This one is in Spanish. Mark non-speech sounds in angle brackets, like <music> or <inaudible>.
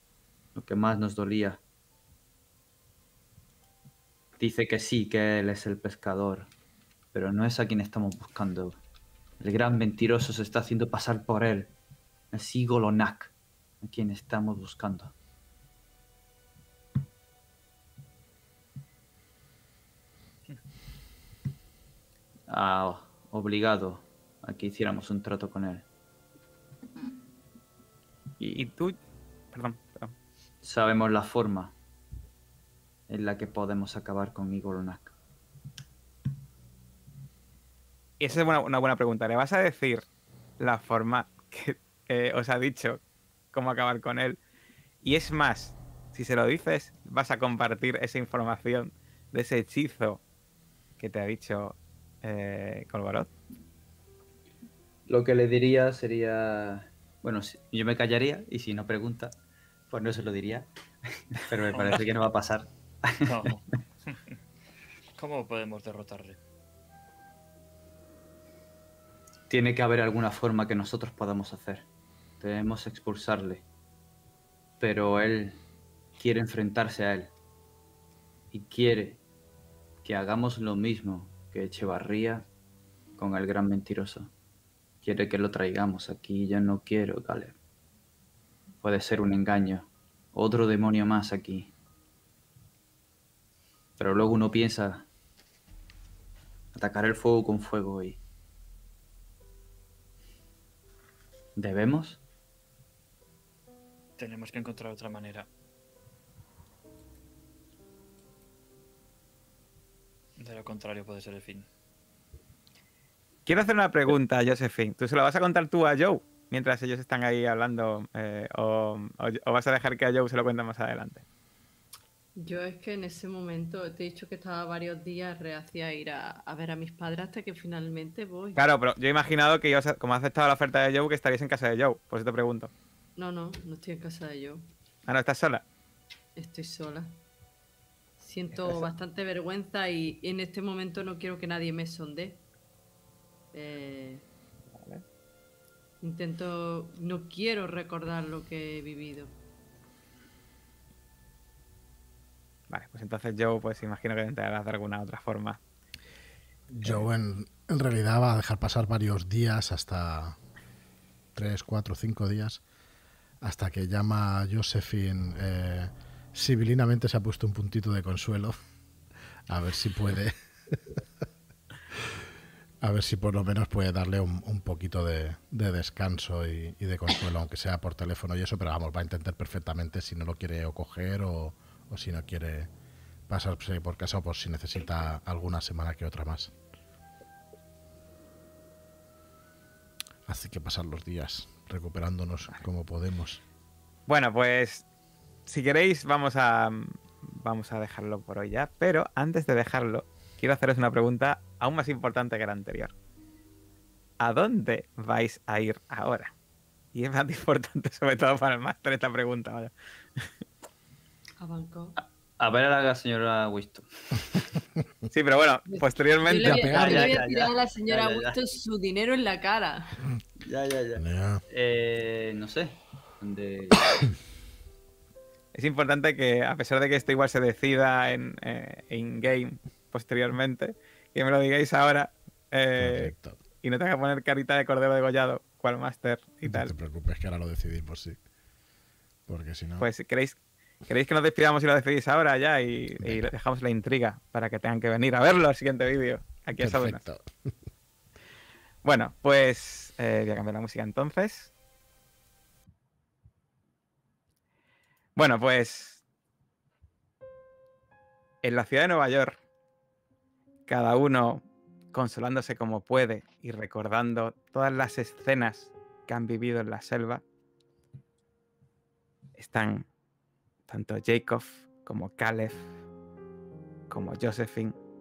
lo que más nos dolía. Dice que sí, que él es el pescador, pero no es a quien estamos buscando. El gran mentiroso se está haciendo pasar por él. Es Igolonak, a quien estamos buscando. Ha obligado a que hiciéramos un trato con él. Y, y tú... Perdón, perdón. Sabemos la forma en la que podemos acabar con Igolonak. Y esa es una, una buena pregunta. ¿Le vas a decir la forma que eh, os ha dicho cómo acabar con él? Y es más, si se lo dices, vas a compartir esa información de ese hechizo que te ha dicho eh, Kolgoroth. Lo que le diría sería. Bueno, yo me callaría y si no pregunta, pues no se lo diría. <laughs> Pero me parece que no va a pasar. <laughs> No. <laughs> ¿Cómo podemos derrotarle? Tiene que haber alguna forma que nosotros podamos hacer. Debemos expulsarle. Pero él quiere enfrentarse a él. Y quiere que hagamos lo mismo que Echevarría con el gran mentiroso. Quiere que lo traigamos aquí. Yo no quiero, Caleb. Puede ser un engaño. Otro demonio más aquí. Pero luego uno piensa atacar el fuego con fuego y ¿Debemos? Tenemos que encontrar otra manera. De lo contrario puede ser el fin. Quiero hacer una pregunta, Josephine. ¿Tú se lo vas a contar tú a Joe mientras ellos están ahí hablando? eh, o, o- o vas a dejar que a Joe se lo cuente más adelante? Yo es que en ese momento te he dicho que estaba varios días reacia a ir a, a ver a mis padres hasta que finalmente voy. Claro, pero yo he imaginado que ibas a- como has aceptado la oferta de Joe, que estaríais en casa de Joe. Por eso te pregunto. No, no, no estoy en casa de yo. Ah, no, estás sola. Estoy sola. Siento bastante vergüenza y en este momento no quiero que nadie me sonde. Eh, Vale. intento, no quiero recordar lo que he vivido. Vale, pues entonces Joe, pues imagino que intentarás de alguna otra forma. Joe en, en realidad va a dejar pasar varios días, hasta 3, 4, 5 días, hasta que llama a Josephine. Eh, sibilinamente se ha puesto un puntito de consuelo. A ver si puede. A ver si por lo menos puede darle un, un poquito de, de descanso y, y de consuelo, aunque sea por teléfono y eso, pero vamos, va a entender perfectamente si no lo quiere o coger o, o si no quiere pasarse por casa o por si necesita alguna semana que otra más. Así que pasar los días recuperándonos como podemos. Bueno, pues si queréis vamos a vamos a dejarlo por hoy ya, pero antes de dejarlo quiero haceros una pregunta aún más importante que la anterior. ¿A dónde vais a ir ahora? Y es más <laughs> importante sobre todo para el máster esta pregunta. vaya. A Bangkok. A ver a la señora Winston. <laughs> Sí, pero bueno, Yo posteriormente le voy a, yo le voy a tirar a la señora Ya, ya, ya. Winston su dinero en la cara. Ya, ya, ya. Ya. Eh, no sé. ¿Dónde? <coughs> es importante que a pesar de que esto igual se decida en in game posteriormente, que me lo digáis ahora eh, y no te haga poner carita de cordero degollado, cual máster y No tal. te preocupes que ahora lo decidimos, sí. Porque si no... Pues queréis, queréis que nos despidamos y lo decidís ahora ya y, y dejamos la intriga para que tengan que venir a verlo al siguiente vídeo. Aquí a. <laughs> Bueno, pues eh, voy a cambiar la música entonces. Bueno, pues en la ciudad de Nueva York, cada uno consolándose como puede y recordando todas las escenas que han vivido en la selva, están tanto Jacob como Caleb, como Josephine